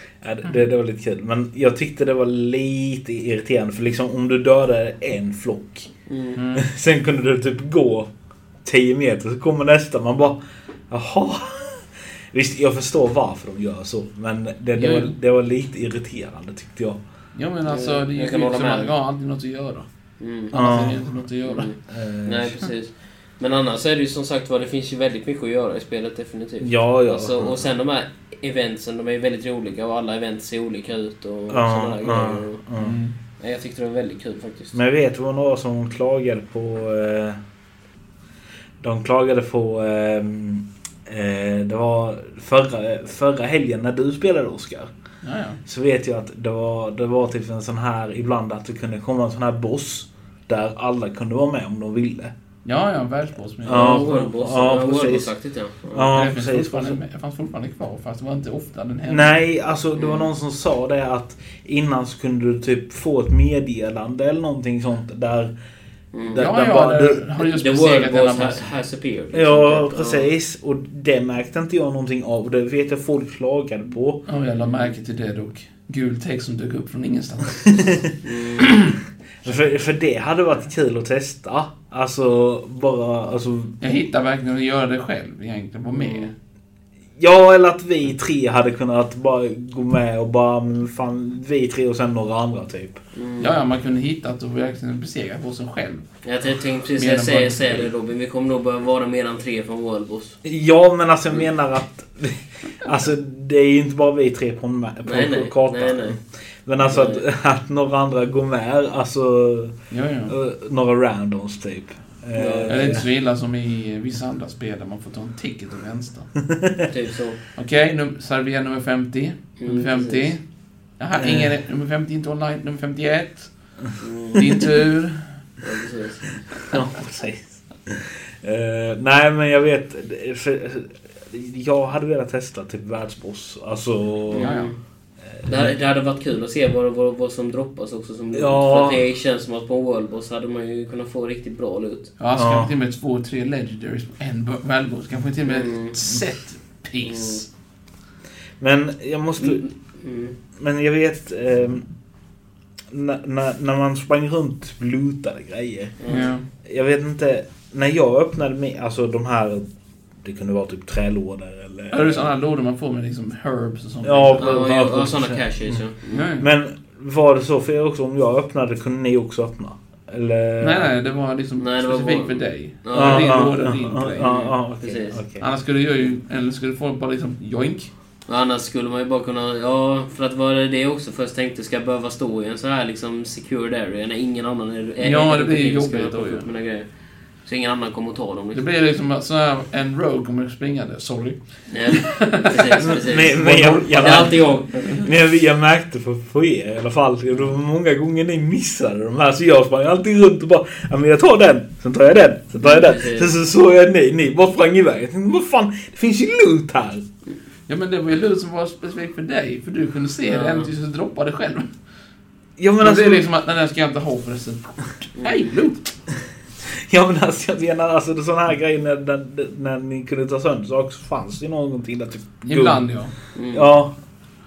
Ja, det, det, det var lite kul. Men jag tyckte det var lite irriterande. För liksom om du dödade en flock. Mm. Mm. Sen kunde du typ gå 10 meter. Så kommer nästa. Man bara jaha. Visst, jag förstår varför de gör så. Men det, det, Jo, var, jo. det var lite irriterande tyckte jag. Ja, men alltså det är ju Jag ut kan som hålla att med. man har alltid något att göra. Mm. Annars Ja. är det ju inte något att göra. Mm. Eh, Nej, precis. Men annars är det ju som sagt var, det finns ju väldigt mycket att göra i spelet definitivt. Ja, ja. Alltså, och sen de här eventsen, de är ju väldigt roliga och alla event ser olika ut och sådana ja, där ja, grejer. ja. Mm. Nej, Jag tyckte det var väldigt kul faktiskt. Men jag vet vad några som klagade på... Eh, de klagade på... Eh, eh, det var förra, förra helgen när du spelade Oscar. Ja, ja. Så vet jag att det var, det var typ en sån här ibland att det kunde komma en sån här boss. Där alla kunde vara med om de ville. Ja, ja, världsbossmiljö. Ja, Worldboss. ja, Ja, precis. Worldboss-aktigt ja. ja. Ja, det finns precis. fortfarande, det fanns fortfarande kvar, fast det var inte ofta den hände. Nej, alltså det var Mm. någon som sa det att innan så kunde du typ få ett meddelande eller någonting sånt där... Mm. där, Ja, där ja, bara, där du, har du just The besegrat en Worldboss annan has, has appeared. liksom. ja, precis. Och det märkte inte jag någonting av. och Det vet jag folk klagade på. Ja, jag la märke till det dock. Gul text som dök upp från ingenstans. Mm. För, för det hade varit kul att testa. Alltså, bara... Alltså, Jag hittar verkligen att göra det själv egentligen, vara med. Ja, eller att vi tre hade kunnat bara gå med och bara, men fan, vi tre och sen några andra typ. Ja, ja, man kunde hitta att och verkligen besegra bossen själv. Jag tänkte Mer än precis säga, bara- säga det Robin, vi kommer nog behöva vara mer än tre från Worldboss. Ja, men alltså jag menar att... Alltså det är ju inte bara vi tre på, en ma- på Nej, nej, kartan. nej, nej. Men alltså Nej. att, att några andra går med, alltså Ja, ja. eh, några randoms typ. Eh, Ja, Det är inte så illa som i vissa andra spel där man får ta en ticket och vänster. Typ så. Okej, num- servera nummer 50. Nummer Mm, 50. precis. Jaha, Eh. ingen, nummer 50 inte online. Nummer 51. Mm. Din tur. Ja, precis. Ja, precis. Eh, nej, men jag vet... För, jag hade velat testa typ världsboss. Alltså... Ja, ja. Mm. Det hade, det hade varit kul att se vad, vad, vad som droppas också som loot. Ja. För att det känns som att på en Worldboss hade man ju kunnat få riktigt bra loot. Ja, alltså Ja. kanske till och med två, tre legendaries på en b- välgås. Kanske till och med Mm. ett set piece. Men jag måste... Mm. Men jag vet... ehm, när, när, när man sprang runt och lootade grejer. Mm, Ja. Jag vet inte. När jag öppnade mig, alltså de här... Det kunde vara typ trälådor eller... Är det sådana lådor man får med liksom herbs och sånt? Liksom? Ja. Ja, ja, ja, sådana caches ja. Ja, Mm. ja. Men var det så för er också? Om jag öppnade kunde ni också öppna? Eller... Ah, Nej, nej, det var liksom Nej, det var specifikt bara- för dig. Ja, din eh, ja, låda, ja, din ja, grej. ja, ja, ah, okej, Precis. okej. Annars skulle jag ju, eller skulle folk bara liksom joink. Annars skulle man ju bara kunna... Ja, för att vara det också. Först tänkte ska jag behöva stå i en så här liksom secured area när ingen annan är... är Ja, är- det blir ju ska jobbigt jag plocka då ju. upp mina grejer. Så ingen annan kommer att ta dem Det liksom. blir liksom att så här, en rogue kommer springande. Sorry. Ja, precis, precis. Men, men jag, Ja, jag, det är alltid jag. men jag, jag märkte för, för er i alla fall, det var många gånger ni missade de här så jag sprang alltid runt och bara ja, men jag tar den, sen tar jag den, sen tar jag den. Mm. Precis. Sen så såg jag ni, ni bara sprang iväg. Jag tänkte, vad fan, det finns ju loot här. Ja, men det var ju loot som var specifikt för dig. För du kunde se Ja. den tills du droppade själv. Jag Men menar, alltså, det är liksom att, den här ska jag inte ha förresten. Nej, loot! jag menar, alltså, jag menar alltså det är sådana här grejer när, när, när ni kunde ta sönder saker så fanns det ju någonting där typ. Ibland ja. Mm. Ja.